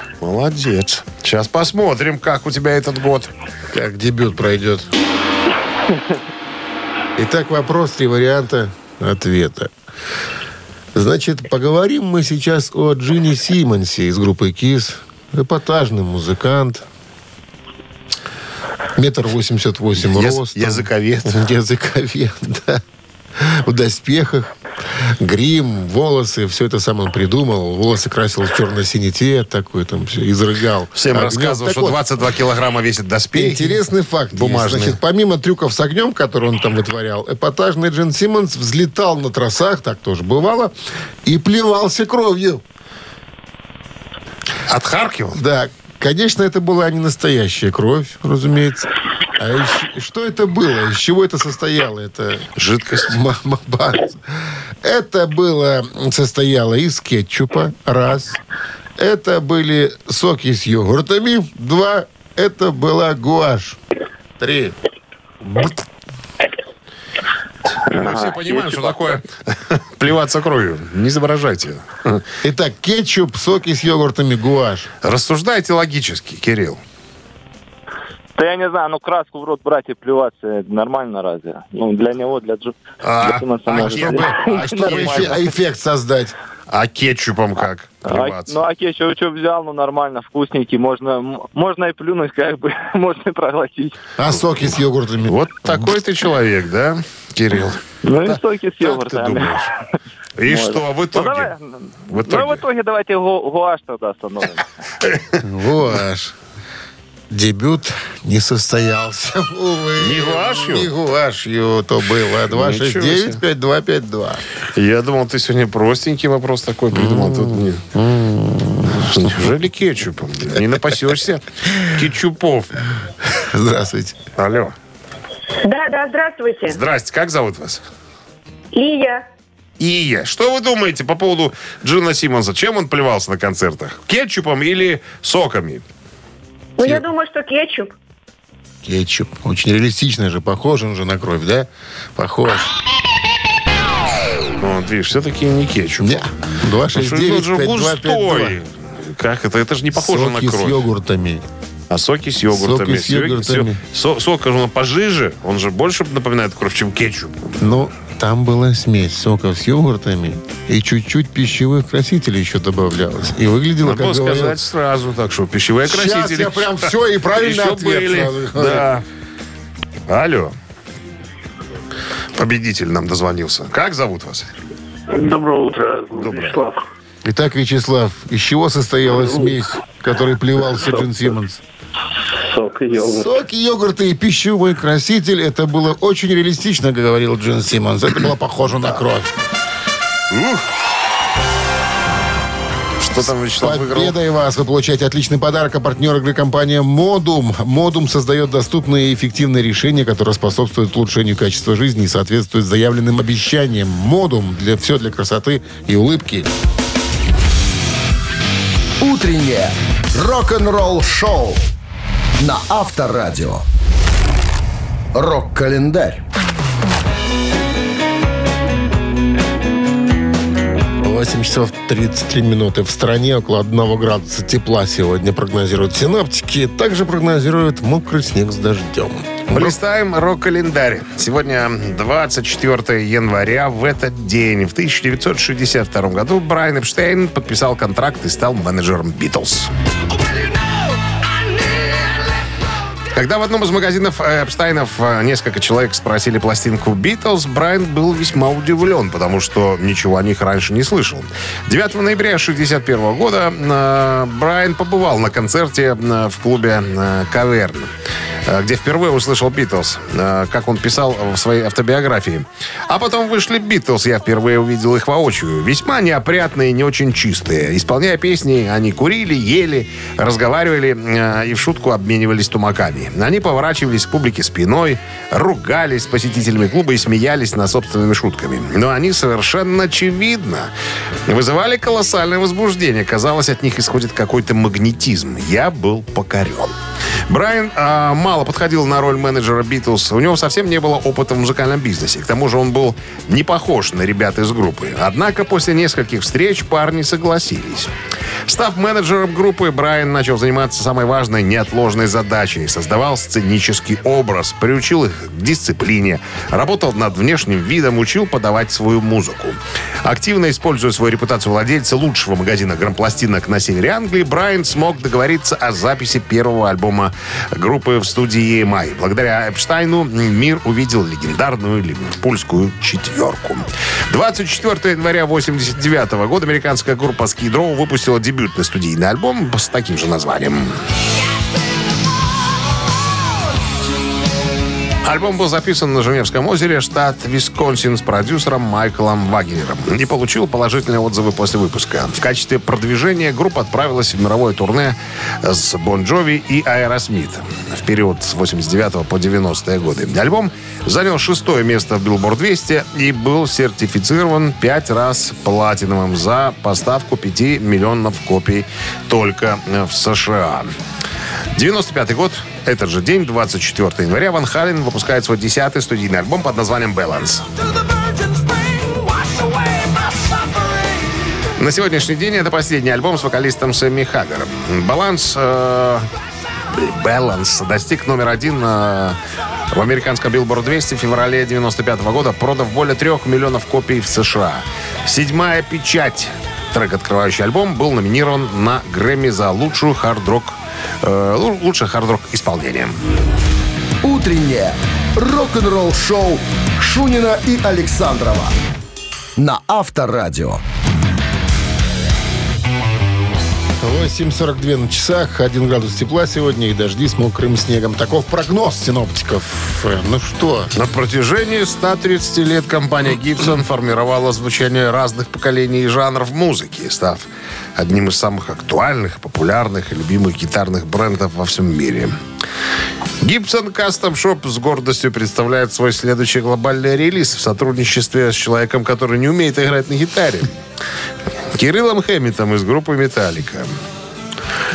Молодец. Сейчас посмотрим, как у тебя этот год. Как дебют пройдет. Итак, вопрос, три варианта ответа. Значит, поговорим мы сейчас о Джинни Симмонсе из группы КИС. Эпатажный музыкант. Метр восемьдесят восемь роста. языковед. Языковед, да. в доспехах, грим, волосы, все это сам он придумал. Волосы красил в черно-синий цвет такой, там все, изрыгал. Всем огнем. рассказывал, что вот, 22 килограмма весит доспехи. Интересный факт. есть. Бумажные. Значит, помимо трюков с огнем, которые он там вытворял, эпатажный Джин Симмонс взлетал на трассах, так тоже бывало, и плевался кровью. Отхаркивал? Да, конечно, это была не настоящая кровь, разумеется. А из- что это было? Из чего это состояло? Это Жидкость. Это было, состояло из кетчупа, раз. Это были соки с йогуртами, два. Это была гуашь, три. Мы все понимаем, что такое плеваться кровью. Не изображайте. Итак, кетчуп, соки с йогуртами, гуашь. Рассуждайте логически, Кирилл. Да я не знаю, ну краску в рот брать и плеваться, это нормально разве? Ну, для него, для Джо... А, для а может, чтобы- а чтобы. Эфе- эффект создать. А кетчупом как А, плеваться? ну, а кетчуп что взял, ну, нормально, вкусненький, можно, можно и плюнуть, как бы, можно и проглотить. А соки с йогуртами? Вот такой ты человек, да, Кирилл? Ну, и соки с йогуртами. И Можно. что в Ну, итоге? давай, В ну, в итоге? итоге давайте гу- гуашь тогда остановим. Гуашь. Дебют не состоялся, увы. Не гуашью? Не гуашью то было. Ничего себе. 269-5252. Я думал, ты сегодня простенький вопрос такой придумал. Тут не... Неужели кетчупом? Не напасешься кетчупов. Здравствуйте. Алло. Да, да, здравствуйте. Здрасте, как зовут вас? Лия. Ия. Что вы думаете по поводу Джина Симмонса? Чем он плевался на концертах? Кетчупом или соками? Ну, я думаю, что кетчуп. Кетчуп. Очень реалистично же. Похож он же на кровь, да? Похож. Вот видишь, все-таки не кетчуп. Что он же 269-5252. густой. Как это? Это же не похоже Соки на с кровь. йогуртами. А соки с йогуртами. Соки с йогуртами. Со- сок, он пожиже, он же больше напоминает кровь, чем кетчуп. Ну, там была смесь соков с йогуртами и чуть-чуть пищевых красителей еще добавлялось. И выглядело, Надо как было говорил... сказать сразу так, что пищевые Сейчас красители... я прям все и правильно ответ были. сразу. Да. Алло. Победитель нам дозвонился. Как зовут вас? Доброе утро, Доброе. Вячеслав. Итак, Вячеслав, из чего состояла смесь, которой плевался Джин Симмонс? Сок и йогурт. Соки, йогурты и пищевой краситель. Это было очень реалистично, говорил Джин Симмонс. Это было похоже на кровь. Что там Вячеслав выиграл? Победой вас! Вы получаете отличный подарок. А партнер игры компания «Модум». «Модум» создает доступные и эффективные решения, которые способствуют улучшению качества жизни и соответствуют заявленным обещаниям. «Модум» для все для красоты и улыбки. Утреннее рок-н-ролл-шоу на Авторадио. Рок-календарь. 8 часов 33 минуты. В стране около 1 градуса тепла сегодня прогнозируют синаптики. Также прогнозируют мокрый снег с дождем. Листаем рок-календарь. Сегодня 24 января. В этот день, в 1962 году, Брайан Эпштейн подписал контракт и стал менеджером «Битлз». Когда в одном из магазинов э, Эпстайнов э, несколько человек спросили пластинку «Битлз», Брайан был весьма удивлен, потому что ничего о них раньше не слышал. 9 ноября 1961 года э, Брайан побывал на концерте в клубе «Каверн», где впервые услышал «Битлз», как он писал в своей автобиографии. А потом вышли «Битлз», я впервые увидел их воочию. Весьма неопрятные, не очень чистые. Исполняя песни, они курили, ели, разговаривали и в шутку обменивались тумаками. Они поворачивались к публике спиной, ругались с посетителями клуба и смеялись над собственными шутками. Но они совершенно очевидно вызывали колоссальное возбуждение. Казалось, от них исходит какой-то магнетизм. Я был покорен. Брайан а, мало подходил на роль менеджера Битлз. У него совсем не было опыта в музыкальном бизнесе. К тому же он был не похож на ребят из группы. Однако после нескольких встреч парни согласились. Став менеджером группы, Брайан начал заниматься самой важной неотложной задачей. Создавал сценический образ, приучил их к дисциплине, работал над внешним видом, учил подавать свою музыку. Активно используя свою репутацию владельца лучшего магазина грампластинок на севере Англии, Брайан смог договориться о записи первого альбома группы в студии EMI. Благодаря Эпштайну мир увидел легендарную ливерпульскую четверку. 24 января 89 года американская группа Skid Row выпустила дебютный студийный альбом с таким же названием. Альбом был записан на Женевском озере, штат Висконсин, с продюсером Майклом Вагнером и получил положительные отзывы после выпуска. В качестве продвижения группа отправилась в мировое турне с Бон Джови и Аэросмит в период с 89 по 90-е годы. Альбом занял шестое место в Billboard 200 и был сертифицирован пять раз платиновым за поставку 5 миллионов копий только в США. 95 год, этот же день, 24 января, Ван Хален выпускает свой десятый студийный альбом под названием «Balance». На сегодняшний день это последний альбом с вокалистом Сэмми Хаггером. «Баланс» э, «Balance» достиг номер один э, в американском Billboard 200 в феврале 95 года, продав более трех миллионов копий в США. Седьмая печать Трек, открывающий альбом, был номинирован на Грэмми за лучшую хард-рок э, лу- лучшее хард-рок исполнение. Утреннее рок-н-ролл-шоу Шунина и Александрова на Авторадио. 8.42 на часах, 1 градус тепла сегодня и дожди с мокрым снегом. Таков прогноз синоптиков. Ну что, На протяжении 130 лет компания Gibson формировала звучание разных поколений и жанров музыки, став одним из самых актуальных, популярных и любимых гитарных брендов во всем мире. Gibson Custom Shop с гордостью представляет свой следующий глобальный релиз в сотрудничестве с человеком, который не умеет играть на гитаре. Кириллом Хэммитом из группы «Металлика».